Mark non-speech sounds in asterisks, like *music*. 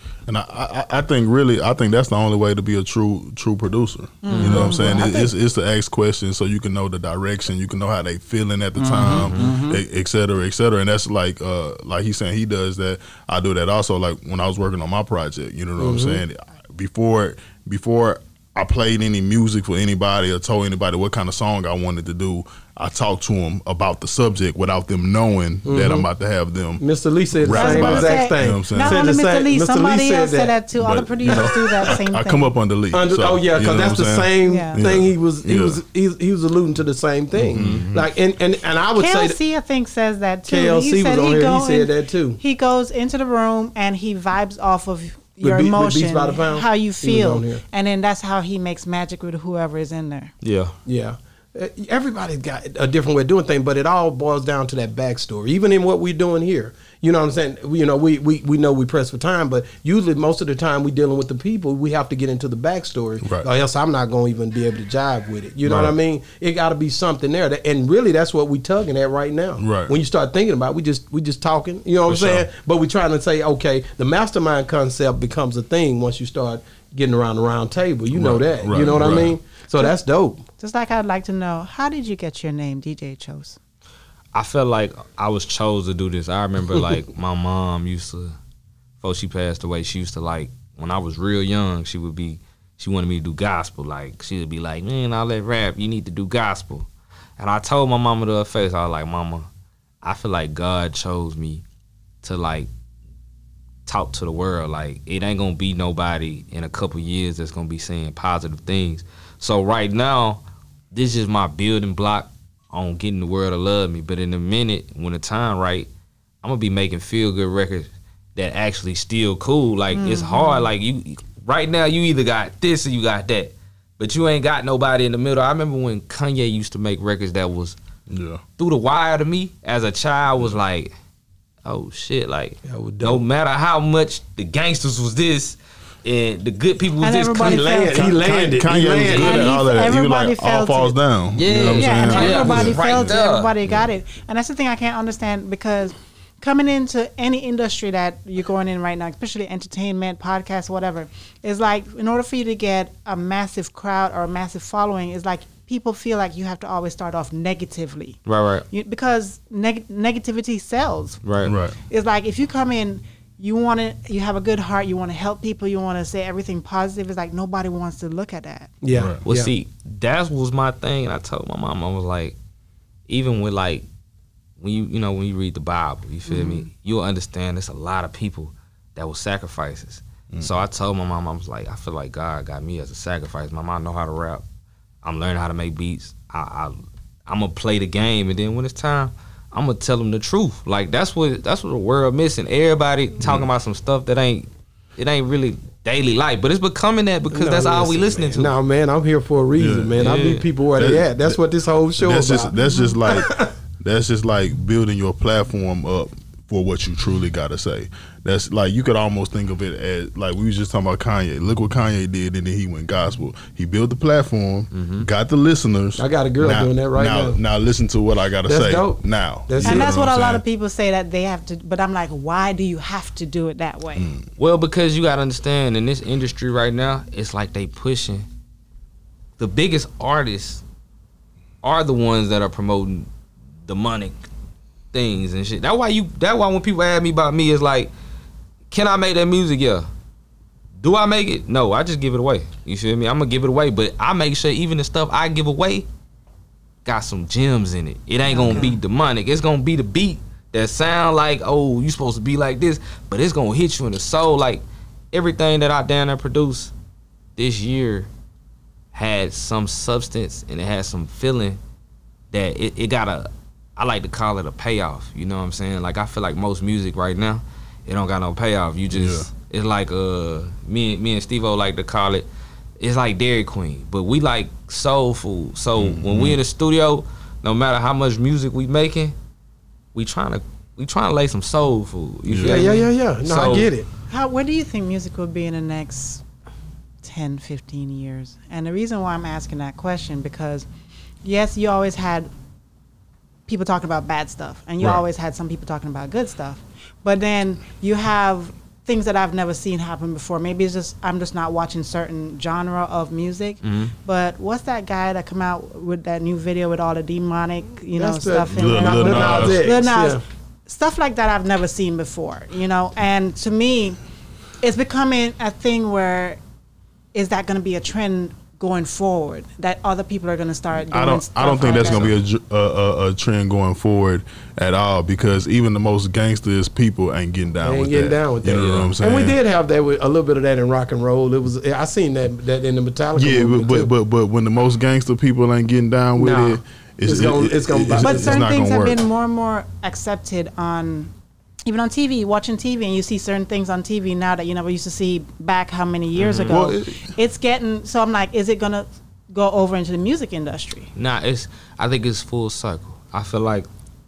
And I, I, I think really, I think that's the only way to be a true true producer. You know what I'm mm-hmm. saying? It- it's, it's to ask questions so you can know the direction, you can know how they feeling at the mm-hmm. time, mm-hmm. e- et cetera, et cetera. And that's like uh like he's saying he does that. I do that also. Like when I was working on my project, you know what I'm saying? Before before I played any music for anybody or told anybody what kind of song I wanted to do, I talked to them about the subject without them knowing that I'm mm-hmm. about to have them. Mr. Lee said the same about it. exact You thing. know what I'm saying? Not Said only Mr. same- Lee, Mr. somebody said else said that too. All the But, producers do that same I thing. come up under Lee. Under, so, oh yeah, you because know that's the same Yeah. thing. He was he Yeah. was he, he was alluding to the same thing. Mm-hmm. Like and, and and I would say that, KLC, I think, says that too. KLC he was on he here. He said in- that too. He goes into the room and he vibes off of your Beat- emotion, by the Pound? how you feel, and then that's how he makes magic with whoever is in there. yeah Yeah. Everybody's got a different way of doing things, but it all boils down to that backstory. Even in what we're doing here, you know what I'm saying? We- You know, we, we, we know we press for time, but usually most of the time we dealing with the people, we have to get into the backstory, Right. or else I'm not going to even be able to jive with it. You know what I mean? It got to be something there, that, and really that's what we tugging at right now. Right. When you start thinking about, it, we just we just talking. You know what For I'm sure. saying? But we trying to say, okay, the mastermind concept becomes a thing once you start getting around the round table. You know Right, that. you know what I mean? So that's dope. Just like I'd like to know, how did you get your name, DJ Chose? I felt like I was chose to do this. I remember *laughs* like my mom used to, before she passed away, she used to like when I was real young. She would be, she wanted me to do gospel. Like she would be like, man, all that rap, you need to do gospel. And I told my mama to her face, I was like, Mama, I feel like God chose me to like talk to the world. Like it ain't gonna be nobody in a couple years that's gonna be saying positive things. So right now, this is my building block on getting the world to love me. But in a minute, when the time right, I'm gonna be making feel good records that actually still cool. Like it's mm-hmm. hard. Like you right now, you either got this or you got that, but you ain't got nobody in the middle. I remember when Kanye used to make records that was Yeah. through the wire to me as a child was like, oh shit, like no matter how much the gangsters was this and the good people was And this, everybody He landed. He landed. Kanye he was landed. good And at he- all of that. He was everybody like all falls it. down. Yeah, you know what I'm yeah, and saying? Yeah, everybody right felt it. there. Everybody got it, and that's the thing I can't understand because coming into any industry that you're going in right now, especially entertainment, podcast, whatever, is like in order for you to get a massive crowd or a massive following, is like people feel like you have to always start off negatively, Right, right, you, because neg- negativity sells. right, Right. It's like if you come in, you want to, you have a good heart, you want to help people, you want to say everything positive. It's like nobody wants to look at that. Yeah. Right. Well, yeah. see, that was my thing, and I told my mom, I was like, even with like when you you know when you read the Bible, you feel Mm-hmm. me, you'll understand there's a lot of people that were sacrifices. Mm. So I told my mom, I was like, I feel like God got me as a sacrifice. My mom know how to rap. I'm learning how to make beats. I, I I'm gonna play the game, and then when it's time, I'm gonna tell them the truth. Like that's what that's what the world missing. Everybody Mm. talking about some stuff that ain't it ain't really daily life, but it's becoming that because that's all we listening to. No, man, I'm here for a reason, Yeah. man. I Yeah. meat people where they at. That's what this whole show That's about. just that's just like *laughs* that's just like building your platform up for what you truly got to say. That's like you could almost think of it as like we was just talking about Kanye. Look what Kanye did, and then he went gospel. He built the platform, mm-hmm. got the listeners. I got a girl doing that right now. now. Now listen to what I got to That's say. dope. Now, That's And that's what I'm a lot of people say that they have to. But I'm like, why do you have to do it that way? Mm. Well, because you gotta understand in this industry right now, it's like they pushing the biggest artists are the ones that are promoting demonic things and shit. That's why you that's why when people ask me about me, it's like, can I make that music? Yeah. Do I make it? No, I just give it away. You feel me? I'm gonna give it away, but I make sure even the stuff I give away got some gems in it. It ain't gonna be demonic. It's gonna be the beat that sound like, oh, you supposed to be like this, but it's gonna hit you in the soul. Like everything that I down there produced this year had some substance and it had some feeling that it, it got a I like to call it a payoff. You know what I'm saying? Like I feel like most music right now, it don't got no payoff. You just it's like uh me and me and Steve O like to call it it's like Dairy Queen, but we like soul food. So when we in the studio, no matter how much music we making, we trying to we trying to lay some soul food. You yeah, feel yeah, yeah, yeah. No, So- I get it. How, where do you think music will be in the next 10, 15 years? And the reason why I'm asking that question because, yes, you always had people talking about bad stuff, and you Right. always had some people talking about good stuff. But then you have things that I've never seen happen before. Maybe it's just I'm just not watching certain genre of music. Mm-hmm. But what's that guy that come out with that new video with all the demonic, you know, That's the- stuff in Lil- there? Lil Lil Nas. Nas Lil Nas. yeah. Stuff like that I've never seen before, you know. And to me, it's becoming a thing where is that going to be a trend going forward that other people are going to start doing I don't. I don't think like that's gonna be a, a, a, a trend going forward at all because even the most gangsters people ain't getting down ain't with getting that. down with you that. know what I'm saying? And we did have that with a little bit of that in rock and roll. It was I seen that that in the Metallica. Yeah, movement, but, too. but but but when the most gangster people ain't getting down with Nah. it, It's gonna- it's gonna- it's, But it's certain not things have work. been more and more accepted on, even on TV, watching TV, and you see certain things on TV now that you never used to see back how many years mm-hmm. ago. Well, it- it's getting so. I'm like, is it gonna go over into the music industry? Nah, it's I think it's full circle. I feel like